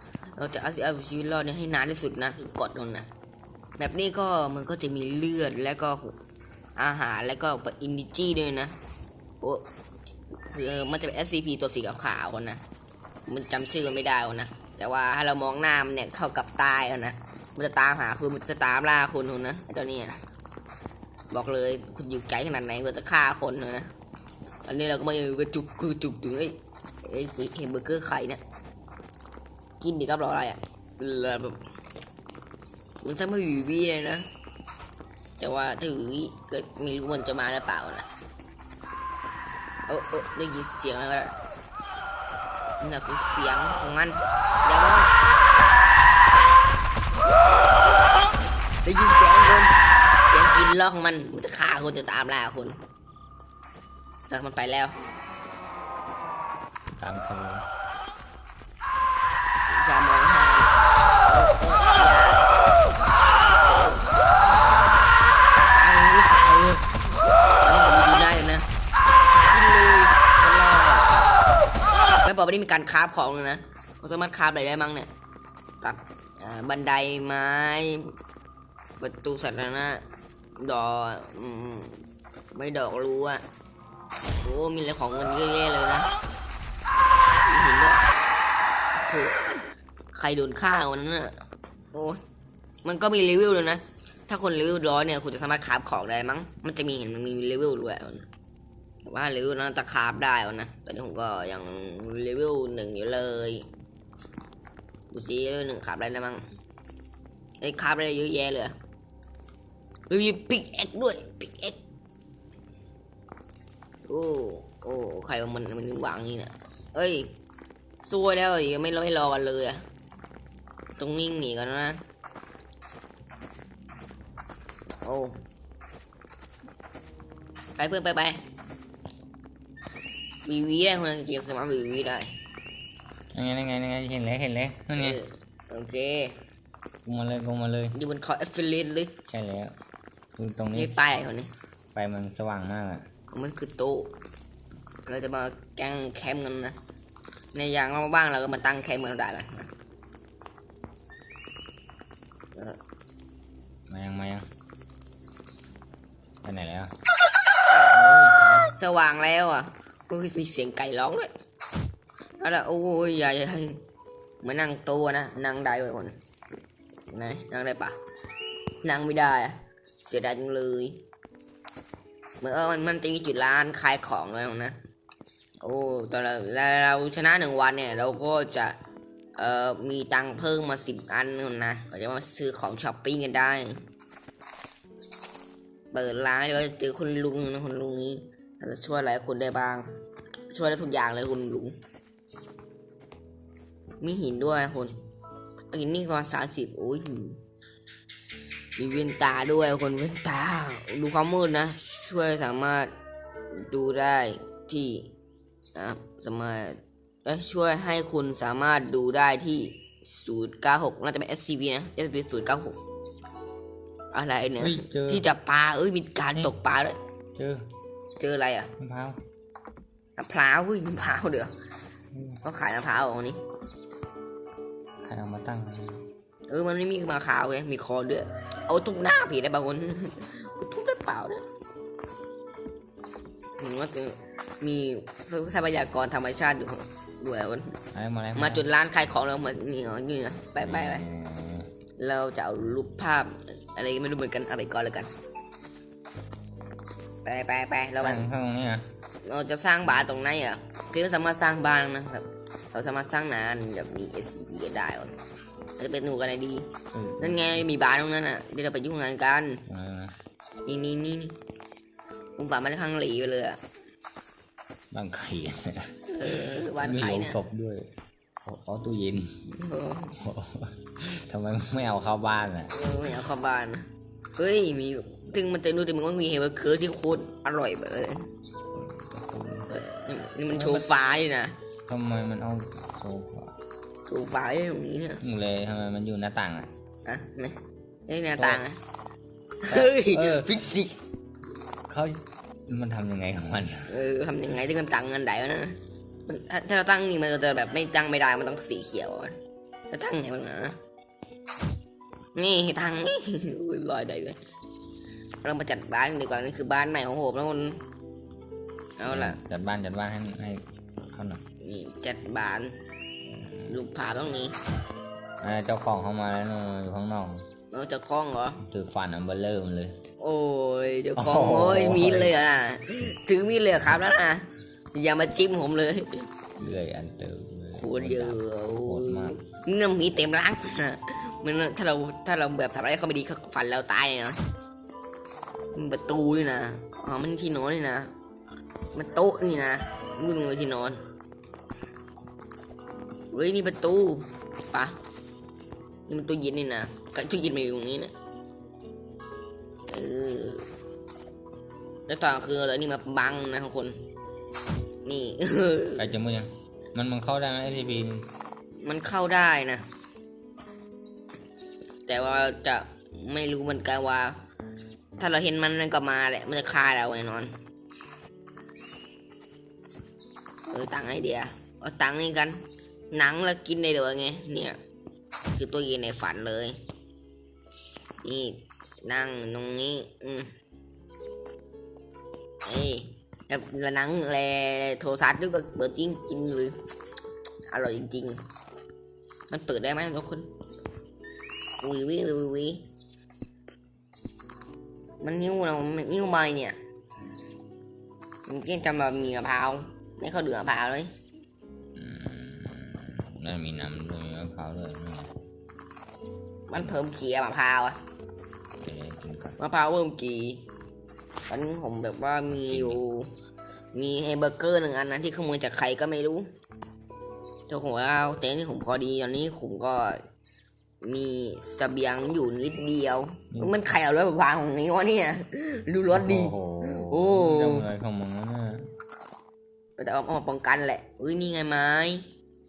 เราจะเอาชีวิตรอดเนี่ยให้นานที่สุดนะคือกดตรงนะแบบนี้ก็มันก็จะมีเลือดแล้วก็อาหารแล้วก็อินดิจี้ด้วยนะโอ้เออมันจะเป็น SCP ตัวสีขาวๆนนะมันจำชื่อไม่ได้นะแต่ว่าถ้าเรามองหน้ามันเนี่ยเข้ากับตายคนนะ มันจะตามหาคุณมันจะตามล่าคุณคุณนะไอ้เจ้านี่นะบอกเลยคุณอยู่ไกลขนาดไหนก็จะฆ่าคนเลยนะอันนี้เราก็มาอยู่กระจุกคือจุกถึงไอ้ไอ้เห็นเบอร์เกอร์ไข่เนี่ยกินดีครับรออะไรอะแล้วแบบมันจะไม่หวีวีเลยนะ แต่ว่าถ้าหวีวีเกิดไม่รู้มันจะมาหรือเปล่านะโอ้โอ้ได้ยินเสียงอะไรวะนั่คือเสียงของมันอย่ามอง ได้ยินเสียงคนเสียงกินล็อกมันมันจะฆ่าคนจะตามล่าคนแล้วมันไปแล้ว ตามเขาอย่ามองหาอันนี้ตายเลยอันนี้ผมดูได้อยู่นะกินเลยก็รอดไม่บอกว่านี่มีการคราฟของเลยนะเราสามารถคราฟอะไรได้มั้งเนี่ยตัดอ่า บันไดไม้ ประตูสัตว์นะดอกไม่ดอกรู้อะโอ้มีอะไรของมันเยอะแยะเลยนะมีหินด้วยโอ้ใครโดนฆ่าวันนั้นน่ะโอ้มันก็มีเลเวเลยนะ ถ้าคนเลเวร้อยเนี่ยคุณจะสามารถคาฟของได้มั้ง มันจะมีเห็นมันมีเลเวด้วยแต่ว่าเลเวนั้นจะคาฟได้อะนะตอนนี้ผมก็ยังเลเวหนึ่งอยู่เลย ดูซิเลเวลหนึ่งคราฟได้แล้วมั้งไอ้ยคราฟได้เยอะแยะเลยมีปิกเอ็กด้วยปิกเอ็กโอ้โอ้ใครมันมันวางนี่เนี่ยเอ้ยซวยแล้วอีกไม่รอไม่รอกันเลยอะต้องนิ่งหนีกันนะโอ้ไปเพื่อนไปไปวีวีได้คนนึงเกี่ยวสมาร์ทวีวีได้ ยังไงยังไงยังไงเห็นเลยเห็นเลยนั่นไงเออโอเคกูมาเลยกูมาเลย อยู่บนเขาเอฟเฟลเลนเลยใช่แล้วดูตรงนี้นี่ป้ายคนนี้ไฟมันสว่างมากอะมันคือโต๊ะเราจะมาแกล้งแคมป์กันนะในยางเราบ้างเราก็มาตั้งแคมป์กันได้ละเออมายังมายังไปไหนแล้ว สว่างแล้วอะโอ้ยมีเสียงไก่ร้องด้วยเอาละโอ้ยอย่าอย่าให้เหมือนนั่งต๊ะนะนั่งได้ด้วยคนไหนนั่งได้ปะนั่งไม่ได้ เสียดายจังเลยเหมื่อนมันมันจะมีจุดร้านขายของเลยนะโอ้ตอนเราเราชนะหนึ่งวันเนี่ย เราก็จะเอ่อมีตังค์เพิ่มมาสิบอันนู่นนะเราจะมาซื้อของช้อปปิ้งกันได้ เปิดร้านแล้วเจอคุณลุงนะคุณลุงนี้จะช่วยอะไรคุณได้บ้าง ช่วยได้ทุกอย่างเลยคุณลุง มีหินด้วยคุณหินนี่ก็สามสิบโอ้ยมีเวนตาด้วยคนเวนตา ดูความมืดนะ ช่วยสามารถดูได้ที่นะครับสามารถเอ้ยช่วยให้คุณสามารถดูได้ที่096น่าจะเป็น SCP นะ SCP 096อะไรเนี่ยเฮ้ยเจอที่จับปลาเอ้ยมีการตกปลาด้วยเจอ เจออะไรอะมะพร้าวมะพร้าวเฮ้ยมะพร้าวเดี๋ยวเขาขายมะพร้าวตรงนี้ใครเอามาตั้ง เออมันไม่มีมะพร้าวเลยมีคอด้วย เอาทุกหน้าผีได้บางคนทุกได้เปล่าเนี่ยเห็นว่าจะมีทรัพยากรธรรมชาติอยู่ด้วยวันอะไรมาแล้วมาจุดร้านขายของเรามานี่เหรอนี่นะไปไปไปเออเราจะเอารูปภาพ อะไรก็ไม่รู้เหมือนกันเอาไปก่อนแล้วกัน ไปไปไปเราตั้มางข้างตรงนี้อะ เราจะสร้างบ้านตรงไหนอะคือเราสามารถสร้างบ้านนะครับ เราสามารถสร้างนานแบบมี SCP ก็ได้วะเราจะเป็นหนูกันไหนดีเออนั่นไงมีบ้านตรงนั้นอะ เดี๋ยวเราไปยุ่งงานกันเออนี่นี่นี่นี่ผมบ้านมันข้างหลีไปเลยอะบางไข่เออบ้านมีไข่โรงเนี่ยศพด้วยอ๋ออ๋อตู้เย็นเออทำไมไม่เอาเข้าบ้านอะเออไม่เอาเข้าบ้านนะเฮ้ยมีถึงมันจะดูแต่มันก็มีเฮเบอร์เกอร์ที่โคตรอร่อยแบบเลยเออ นี่นี่มันโชว์ฟ้าดินะทำไมมันเอาโซฟาโชว์ฟ้าอยู่ตรงนี้เนี่ยเลยทำไมมันอยู่หน้าต่างอะอะนี่นี่หน้าต่างอะเฮ้ยเออฟิสิกส์เขามันทำยังไงของมัน เออทำยังไงถึงมันตั้งเงินได้วะนะมันถ้าถ้าเราตั้งนี่มันจะแบบไม่ตั้งไม่ได้มันต้องสีเขียวอะถ้าตั้งไงบ้างนะนี่ตั้งอุ้ยลอยได้เลยเรามาจัดบ้านกันดีกว่านี่คือบ้านใหม่ของผมแล้วคน เอาล่ะ จัดบ้านจัดบ้านให้ให้เขาหน่อยนี่จัดบ้าน ลูกผาต้องนี้อ่าเจ้าของเข้ามาแล้วเนอะอยู่ข้างนอกเราจะคล้องเหรอถือขวานอันเบลเลอร์มันเลย โอ้ยเดี๋ยวคล้องโอ้โหโอ้ยมีดเลยอะนะถือมีดเลยเหรอครับแล้วนะอย่ามาจิ้มผมเลยเลื่อยอันเติมเลยโคตรเยอะโหดมากนี่มันมีเต็มร่างนะมันถ้าเราถ้าเราแบบทำอะไรเขาไม่ดีเขาฟันเราตายเลยนะมันประตูนี่นะอ๋อมันที่นอนนี่นะ มันโต๊ะนี่นะมึงเป็นที่นอนเฮ้ยนี่ประตูปะนี่มันตู้เย็นนี่นะก็ตู้เย็นมาอยู่ตรงนี้นะเออแล้วตอนคือเรานี่มาบังนะทุกคน นี่ใครจะมือยังมันมันเข้าได้ไหม SCP มันเข้าได้นะ แต่ว่าจะไม่รู้เหมือนกันว่า ถ้าเราเห็นมันมันก็มาแหละมันจะฆ่าเราแน่นอน เออตังไอเดียเอาตังนี่กัน หนังแล้วกินได้เลยไงเนี่ยคือตัวเย็นในฝันเลย นี่นั่งตรงนี้ อืมเอ้ยแล้วแล้วหนังแลโทรศัพท์ด้วยก็เปิดจริงกินเลยอร่อยจริงๆ มันเปิดได้ไหมทุกคนวิวิวิวิมันนิ้วเรา มันนิ้วใบเนี่ย มันกินจำแบบมีมะพร้าว ในข้าวเดือดมะพร้าวเลยน่ามีน้ำด้วยมีมะพร้าวด้วยนี่ไงมันเพิ่มเกียร์มะพร้าวอะเดี๋ยวได้กินก่อนมะพร้าวเพิ่มกีตอนนี้ผมแบบว่ามีอยู่ มีแฮมเบอร์เกอร์หนึ่งอันนะที่ขโมยจากใครก็ไม่รู้แต่ผมว่าแต่นี่ผมพอดีตอนนี้ผมก็มีเสบียงอยู่นิดเดียว มันใครเอารถมาวางของนี้วะเนี่ย ดูรถดี โอ้โอ้โหจำอะไรของมึงวะเนี่ย แต่เอาเอามาป้องกันแหละอุ้ยนี่ไงไม้